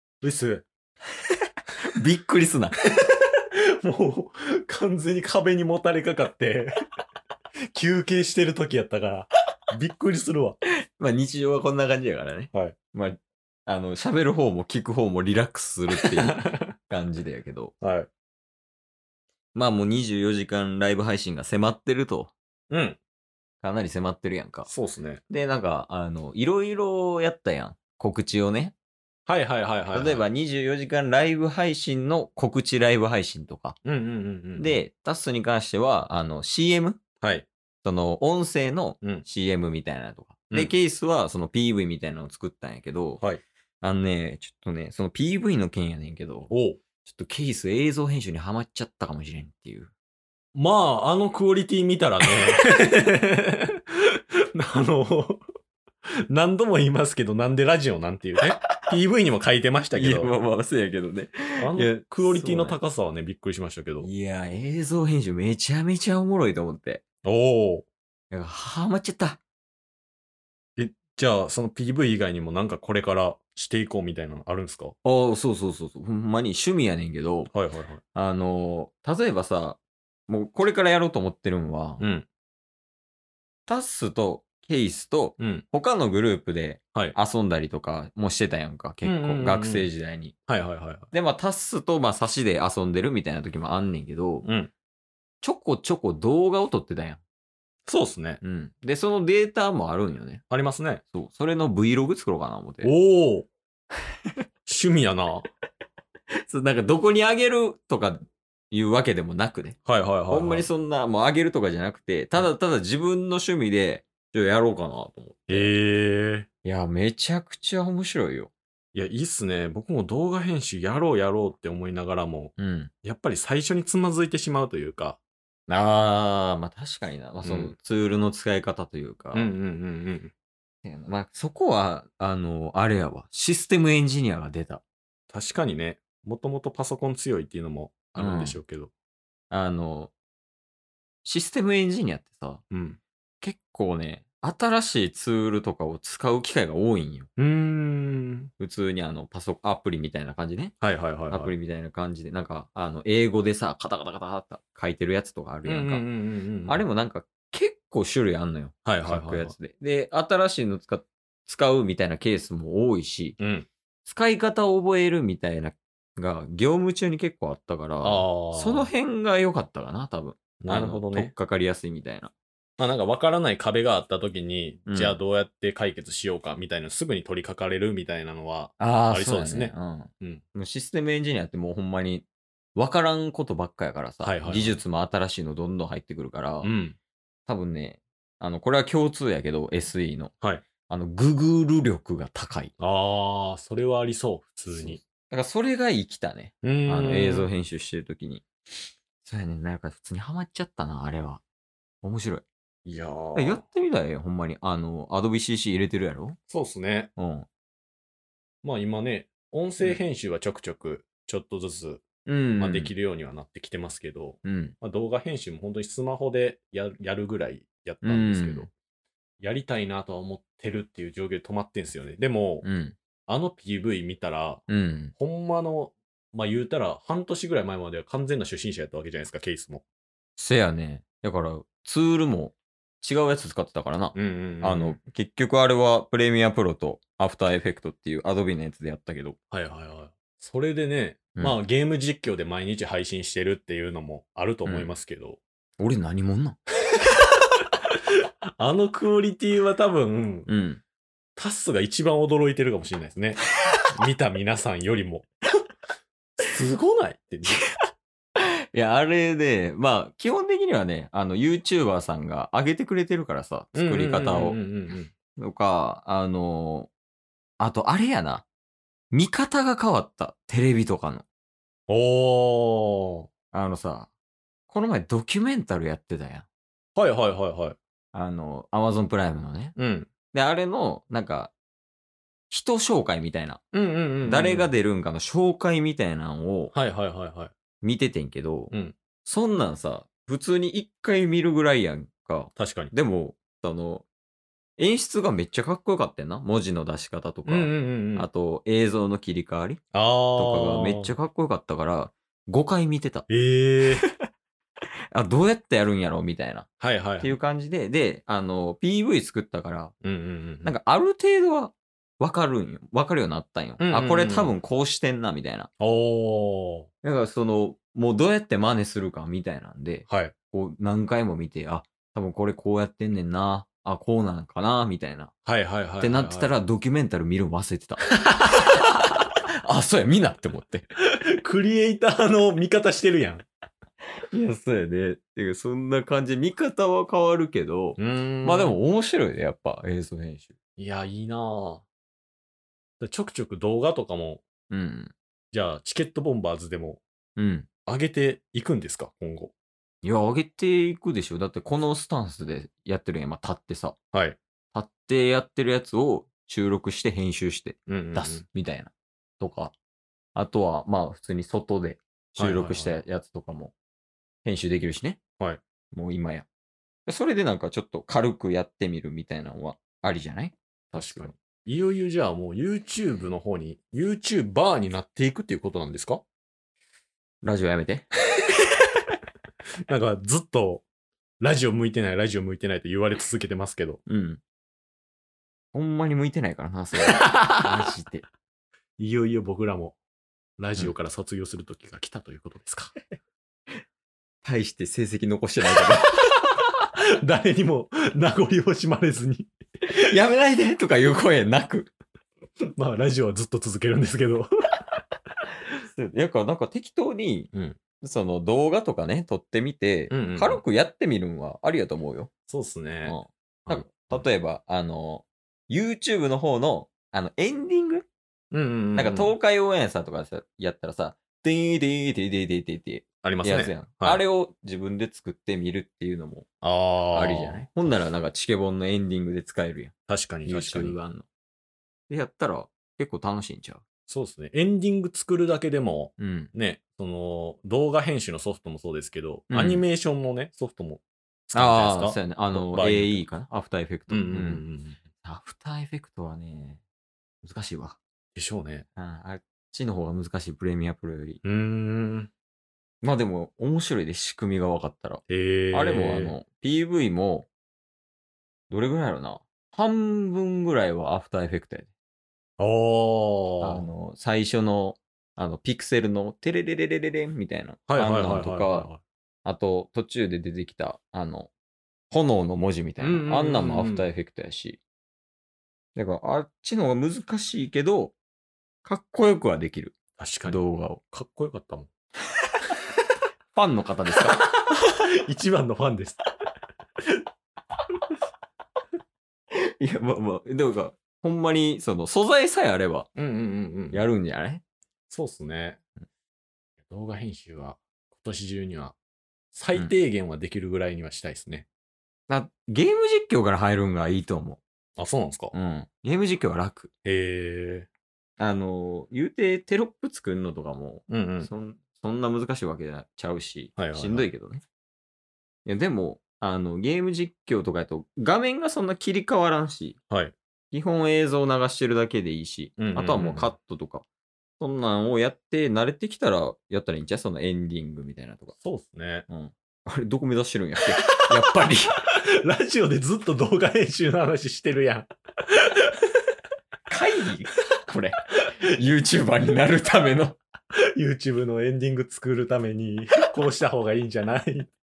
ルイス、びっくりすな。 もう、完全に壁にもたれかかって、 休憩してる時やったから、びっくりするわ。まあ日常はこんな感じやからね。はい。まあ、あの、喋る方も聞く方もリラックスするっていう 感じだやけど。はい。まあもう24時間ライブ配信が迫ってると。うん。かなり迫ってるやんか。そうっすね。で、なんか、あの、いろいろやったやん。告知をね。はいはいはいはい、例えば、24時間ライブ配信の告知ライブ配信とか。うんうんうんうん。、で、タッスに関しては、あの、CM? はい。その、音声のうん CM みたいなのとか。うで、んケースは、その PV みたいなのを作ったんやけど、はいあのね、ちょっとね、その PV の件やねんけど、ちょおうっとケース映像編集にハマっちゃったかもしれんっていう。まあ、あのクオリティ見た らね、あの、何度も言いますけど、なんでラジオなんていうね、PV にも書いてましたけど、まあ、そうやけどね。あいやのクオリティの高さはね、びっくりしましたけど。いや、映像編集めちゃめちゃおもろいと思って。おお。いやハマっちゃった。じゃあ、その PV 以外にもなんかこれからしていこうみたいなのあるんですかはああ、そうそうそうそう。ほんまに趣味やねんけど、いはいはい。あの、例えばさ、もうこれからやろうと思ってるんは、うん。タッスとケイスとうん。他のグループではい遊んだりとかもしてたやんか、結うんうんうんう構ん学生時代に。はいはいはいはい。で、まあタッスとまあサシで遊んでるみたいな時もあんねんけど、うん。ちょこちょこ動画を撮ってたやん。そうですね。うん。で、そのデータもあるんよね。ありますね。そう。それの Vlog 作ろうかな思って。 おお。趣味やな。はいそうなんかどこにあげるとかいうわけでもなくね。はいはい、はい。ほんまにそんな、もうあげるとかじゃなくて、ただただ自分の趣味で、ちょっとやろうかなと思って。ええいや、めちゃくちゃ面白いよ。いや、いいっすね。僕も動画編集やろうやろうって思いながらも、うん。やっぱり最初につまずいてしまうというか。あー、まあ確かにな。まあその、うんツールの使い方というか。うんうん。まあそこは、あの、あれやわ。システムエンジニアが出た。確かにね、もともとパソコン強いっていうのもあるんでしょうけど。あの、システムエンジニアってさ、うん。結構ね、新しいツールとかを使う機会が多いんよ。うーん。普通にあの、パソコン、アプリみたいな感じね。はいはいはい、はい。アプリみたいな感じで、なんか、あの、英語でさ、カタカタカタって書いてるやつとかあるやんか。うんうんうんうんうんあれもなんか、結構種類あんのよ。はいはい書はくいはやい。つで。で、新しいの使っ使うみたいなケースも多いし、うん。使い方を覚えるみたいなが、業務中に結構あったから、ああ。その辺が良かったかな、多分。なるほどあの取っね。かかりやすいみたいな。まあなんか分からない壁があった時に、うんじゃあどうやって解決しようかみたいな、すぐに取り掛かれるみたいなのは、あーありそうですねうだねうんうんもうシステムエンジニアってもうほんまに、わからんことばっかやからさ、はいはいはい技術も新しいのどんどん入ってくるから、うん。多分ね、あの、これは共通やけど、SE の。はい。あの、ググる力が高い。ああ、それはありそう、普通に。だからそれが生きたね。ああの、映像編編集してるときに。そうやねんな。なんか普通にハマっちゃったな、あれは。面白い。いやーやってみたいよ、ほんまに。あの、Adobe CC 入れてるやろそうですね。うん。まあ今ね、音声編集はちょくちょく、ちょっとずつ、うん。まあ、できる。るようにはなってきてますけど、うん。まあ、動画編集も本当にスマホでややるぐらいやったんですけど、うんやりたいなとは思ってるっていう状況で止まってんすよね。でも、うん。あの PV 見たら、うん。ほんまの、まあ言うたら、半年ぐらい前までは完全な初心者やったわけじゃないですか、ケースも。せやね。だから、ツールも違うやつ使ってたからな。うんうんうんあの、、結局あれはプレミアプロとアフターエフェクトっていう Adobe のやつでやったけど。はいはいはい。それでね、うんまあゲーム実況で毎日配信してるっていうのもあると思いますけど、俺何者なんあのクオリティは多分、うん。タッスが一番驚いてるかもしれない ですね。見た皆さんよりも。すごないって。いや、あれで、まあ、基本的にはね、あの、YouTuber さんが上げてくれてるからさ、作り方をうんう。んうんうんとか、あのーあと、あれやな。見方が変わった。テレビとかの。おー。あのさ、この前ドキュメンタルやってたやん。はいはいはいはい。あの、Amazon プライムのね。うん。で、あれの、なんか、人紹介みたいな。うんうんうんうん誰が出るんかの紹介みたいなのをはいはいはいはい。見ててんけど、うんそんなんさ、普通に一回見るぐらいやんか。確かに。でも、その、演出がめっちゃかっこよかったよな。文字の出し方とか、うんうんうんうん。あと映像の切り替わりあとかがーめっちゃかっこよかったから、5回見てた。ええあ、どうやってやるんやろみたいな。はいはい。っていう感じで、で、あの、PV 作ったから、うんうんうん。なんか、かある程度はわかるんよ。わかるようになったんよ。うんうんうんあ、これ多分こうしてんな、みたいな。おー。だからその、もうどうやって真似するか、みたいなんで、はい。こう何回も見て、あ、多分これこうやってんねんな。あ、こうなんかな、みたいな。はいはいはい。ってなってた、ら、ドキュメンタル見るの忘れ てた。あ、そうや、見なって思って。 クリエイターの味方してるやん。いや、そうやね。てか、そんな感じ。見方は変わるけど、うんまあで。も面白いね、やっぱ、映像編集。いや、いいなぁ。でちょくちょく動画とかも、うん。じゃあ、チケットボンバーズでもうん。上げていくんですか、今後。いや、上げていくでしょ。だって、このスタンスでやってるやん。今、立ってさ。はい。立ってやってるやつを収録して、編集して、うん、出す。。みたいな。とか。あとは、まあ、普通に外で収録したはいやつとかも、編集できるしね。はい。もう今や。それでなんか、ちょっと軽くやってみるみたいなのは、ありじゃない確かに。いよいよじゃあもう YouTube の方に、YouTuber になっていくっていうことなんですかラジオやめて。 なんかずっと、ラジオ向いてない、ラジオ向いてないと言われ続けてます けど。うん。ほんまに向いてないからな、 それ。マジで。いよいよ僕らも、ラジオから卒業する時が来たということですか。 大して成績残してないか 誰に も名残惜しまれずに。 ら。やめないでとかいう声なく。まあ、ラジオはずっと続けるんですけど。だからなんか適当に、うんその動画とかね、撮ってみて、うんうんうん軽くやってみるんはありやと思うよ。 そうっすね。うんなんか例えば、あの、YouTube の方の、あの、エンディング、うんうんうんなんか東海オンエアさんとかさやったらさ、でーでーでーでーでーでーでありまーすやつやねん、。はいあれを自分で作ってみるっていうのもああ。ありじゃないほんならなんかチケボンのエンディングで使えるやん。確かに確か YouTube に。版の。で、やったら結構楽しいんちゃうそうですね。エンディング作るだけでも、うん。ね、その、動画編集のソフトもそうですけど、うんアニメーションのね、ソフトも使うじゃないあであ、そすか。うやね。あの、バイオリ AE かなアフターエフェクト。うんうんうんううんん。アフターエフェクトはね、難しいわ。でしょうね。うんあっちの方が難しい、プレミアプロより。うーん。まあでも、面白いで、仕組みが分かったら。えー、あれも、あ、の、PV も、どれぐらいやろな。半分ぐらいはアフターエフェクトやで。ああの、最初の、あの、ピクセルの、テレレレレレレンみたいな。あ。はいはいはいあんはないんとか、あと、途中で出てきた、あの、炎の文字みたいな。うんうんうんうんあんなんもアフターエフェクトやし。だから、あっちの方が難しいけど、かっこよくはできる。確かに。動画を。かっこよかったもん。 ファンの方ですか一番のファンです。 いや、まあまあ、でもか、ほんまに、その、素材さえあれば、うんうんうんやるんじゃないそうっすね。動画編集は今年中には最低限はできるぐらいにはしたいですね。なゲーム実況から入るんがいいと思あ、そうなんですかう。うん。ゲーム実況は楽。へえ。あの、言うて、テロップ作るのとかも、うんうそんそんな難しいわけじゃちゃうし、はいはいはいしんどいけどね。いや、でも、あの、ゲーム実況とかやと、画面がそんな切り替わらんし、はい基本映像流してるだけでいいし、うんうんうんあとはもうカットとか、そんなんをやって、慣れてきたら、やったらいいんちゃうそのエンディングみたいなとか。そうっすね。 うん。あれ、どこ目指してるんやっけやっぱり。ラジオでずっと動画編集の話してるや会議これ。YouTuber になるための。ん。YouTube のエンディング作るために、こうした方がいいんじゃ ない